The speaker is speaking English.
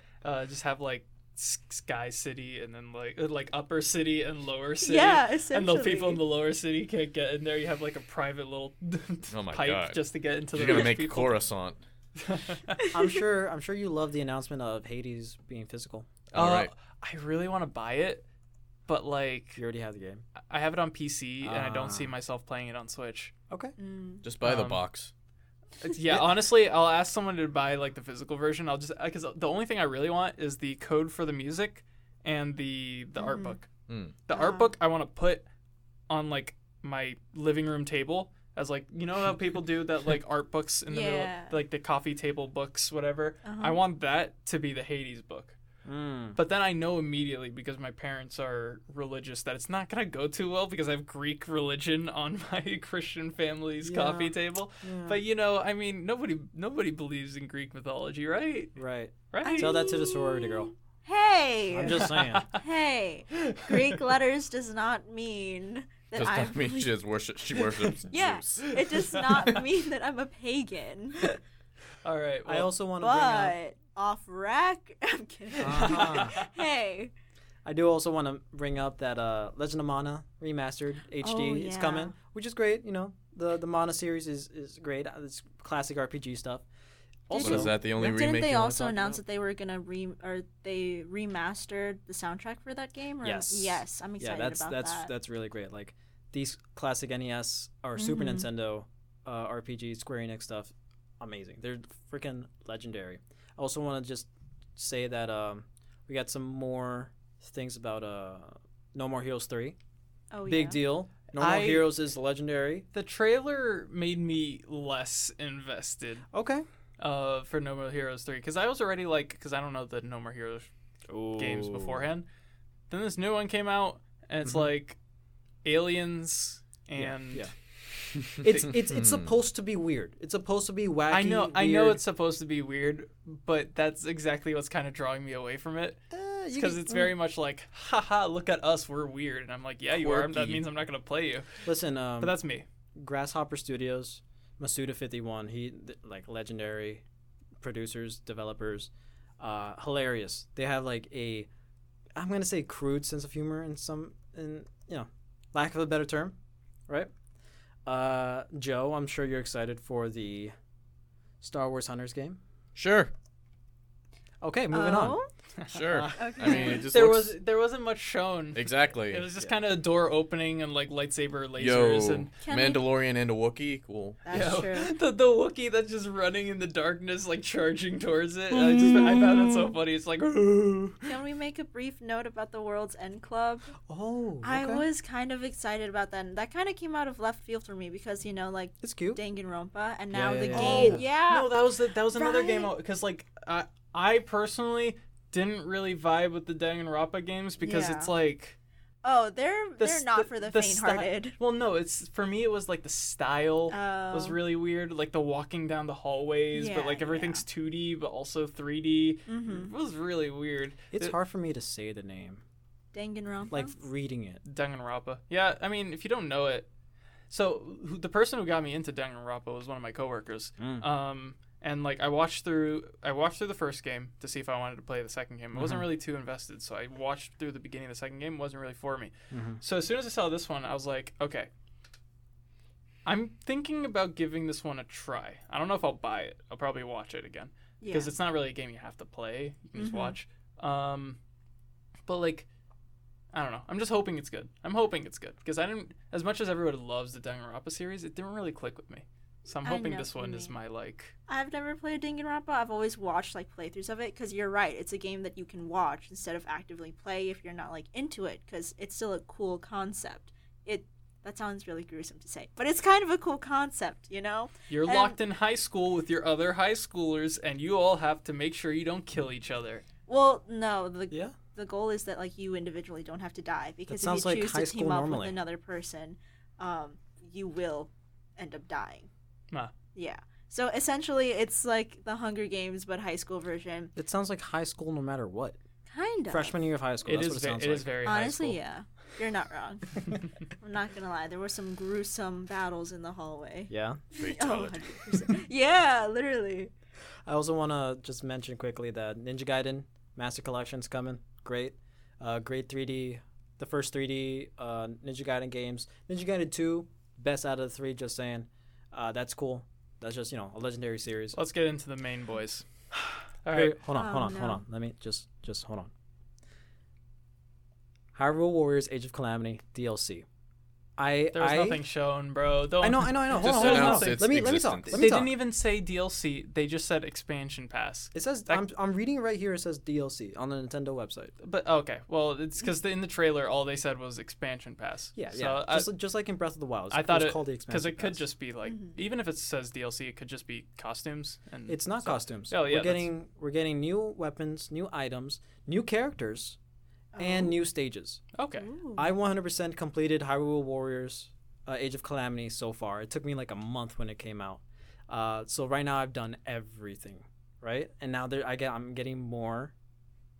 uh, just have like s- Sky City and then like uh, like Upper City and Lower City. yeah, And essentially. the people in the lower city can't get in there. You have like a private little Oh my pipe God. just to get into You're the gonna rich make people. Coruscant. I'm sure. I'm sure you love the announcement of Hades being physical. All Uh, right. I really want to buy it, but like You already have the game. I have it on PC and I don't see Ah. myself playing it on Switch. Okay. Mm. Just buy the um, box. It's- Yeah, honestly, I'll ask someone to buy like the physical version. I'll just because the only thing I really want is the code for the music and the the art Mhm. book. Mm. The Ah. art book I want to put on like my living room table as like you know how people do that like art books in the Yeah. middle like the coffee table books whatever. Uh-huh. I want that to be the Hades book. Mm. But then I know immediately because my parents are religious that it's not gonna go too well because I have Greek religion on my Christian family's Yeah. coffee table. Yeah. But you know, I mean, nobody nobody believes in Greek mythology, right? right. Right? Tell that to the sorority girl. uh-huh. Hey. I'm just saying. hey. Greek letters does not mean that Does I'm. that mean she just worship? She worships yeah, Zeus. it does not mean that I'm a pagan. All right. I well, also want to bring up. But off rack, I'm kidding. Uh-huh. hey, I do also want to bring up that uh, Legend of Mana remastered HD. Oh, It's yeah. coming, which is great. You know, the the Mana series is is great. Uh, It's classic RPG stuff. But Also, is that the only remake? didn't they you wanna also talk announce about? that they were gonna re or they remastered the soundtrack for that game? Or Yes. yes, I'm yeah, excited that's about that's that. that's really great. Like these classic NES or Super Mhm. Nintendo uh, RPG Square Enix stuff, amazing. They're freaking legendary. I also want to just say that um, we got some more things about uh, No More Heroes three. oh, Big yeah. deal. No More I- Heroes is legendary. the trailer made me less invested Okay. uh, for No More Heroes 3 because I was already like because I don't know the No More Heroes games beforehand. Then this new one came out and it's Mhm. like aliens Yeah, and yeah. It's it's it's Hmm. supposed to be weird. It's supposed to be wacky. I know I know weird. it's supposed to be weird, but that's exactly what's kind of drawing me away from it. Eh, you because can- it's very much like, haha, look at us, we're weird, and I'm like, yeah, you are. That Quirky. means I'm not gonna play you. Listen, um, But that's me. Grasshopper Studios, Masuda Fifty One. He th- like legendary producers, developers. Uh, hilarious. They have like a, I'm gonna say crude sense of humor in some, in you know, lack of a better term, right? Uh, Joe, I'm sure you're excited for the Star Wars Hunters game. Sure, Okay, moving on. Oh? sure. Okay. I mean, it just There looks was there wasn't much shown. exactly. It was just kind of a door opening and like lightsaber lasers Yo, and Can they- Mandalorian and a Wookiee equal. That's Yo, true. the the Wookiee that's just running in the darkness, like charging towards it. I just I found that so funny. It's like Can we make a brief note about the World's End Club? Oh, okay. I was kind of excited about that. and That kind of came out of left field for me because you know, like It's cute. Danganronpa, and Yeah, now yeah, the yeah. game. Oh, yeah. no, that was the, that was another game Right. because like I I personally didn't really vibe with the Danganronpa games because Yeah. it's like. oh, they're the they're st- not for the, the sti- faint-hearted. Well, no, it's for me. It was like the style was Oh. really weird, like the walking down the hallways, Yeah, but like everything's 2D, but also 3D. Mhm. It was really weird. It's It- hard for me to say the name, Danganronpa. like reading it. Danganronpa. Yeah, I mean, if you don't know it, so who, the person who got me into Danganronpa was one of my coworkers. Mm. Um, and like I watched through, I watched through the first game to see if I wanted to play the second game. I wasn't really too invested, so I watched through the beginning of the second game. It wasn't really for me. Mhm. So as soon as I saw this one, I was like, okay. I'm thinking about giving this one a try. I don't know if I'll buy it. I'll probably watch it again yeah. because it's not really a game you have to play. You can just Mhm. watch. Um, but like, I don't know. I'm just hoping it's good. I'm hoping it's good because I didn't. As much as everyone loves the Danganronpa series, it didn't really click with me. So I'm I hoping know this what one you is mean. my like. I've never played Danganronpa. I've always watched like playthroughs of it because you're right. It's a game that you can watch instead of actively play if you're not like into it because it's still a cool concept. It that sounds really gruesome to say, but it's kind of a cool concept, you know. You're And- locked in high school with your other high schoolers, and you all have to make sure you don't kill each other. Well, no, the Yeah. the goal is that like you individually don't have to die because if sounds like you choose high to school team up normally. with another person, um, you will end up dying. Ah. Yeah. So essentially, it's like the Hunger Games but high school version, It sounds like high school no matter what. kind of. Freshman year of high school. It that's is. what it ve- sounds it like. is very high Honestly, school. yeah. You're not wrong. I'm not gonna lie. There were some gruesome battles in the hallway. Yeah. Oh, 100%. yeah, literally. I also want to just mention quickly that Ninja Gaiden Master Collection's coming. Great. Uh, great 3D. The first 3D uh, Ninja Gaiden games. Ninja Gaiden 2, best out of the three, just saying. Uh, that's cool. That's just, you know, a legendary series. Let's get into the main boys. All Wait, right. hold on, hold Oh, on, hold no. on. Let me just, just hold on. Hyrule Warriors Age of Calamity DLC. I, There was I, nothing shown, bro. Don't, I know, I know, I know. Hold Just on, hold on, announced hold on. its Let me, let me talk. existence. Let me they talk. didn't even say DLC. They just said expansion pass. It says That- I'm, I'm reading it right here. It says DLC on the Nintendo website. But okay, well, it's because in the trailer all they said was expansion pass. Yeah, so yeah. I, just, just like in Breath of the Wild. I thought it's it called the because expansion it could pass. just be like Mm-hmm. even if it says DLC, it could just be costumes and It's not costumes. Oh, yeah, that's- we're getting we're getting new weapons, new items, new characters, and Oh. new stages. okay. I 100% completed Hyrule Warriors uh, Age of Calamity so far. It took me like a month when it came out. Uh, so right now I've done everything, right? And now there I get I'm getting more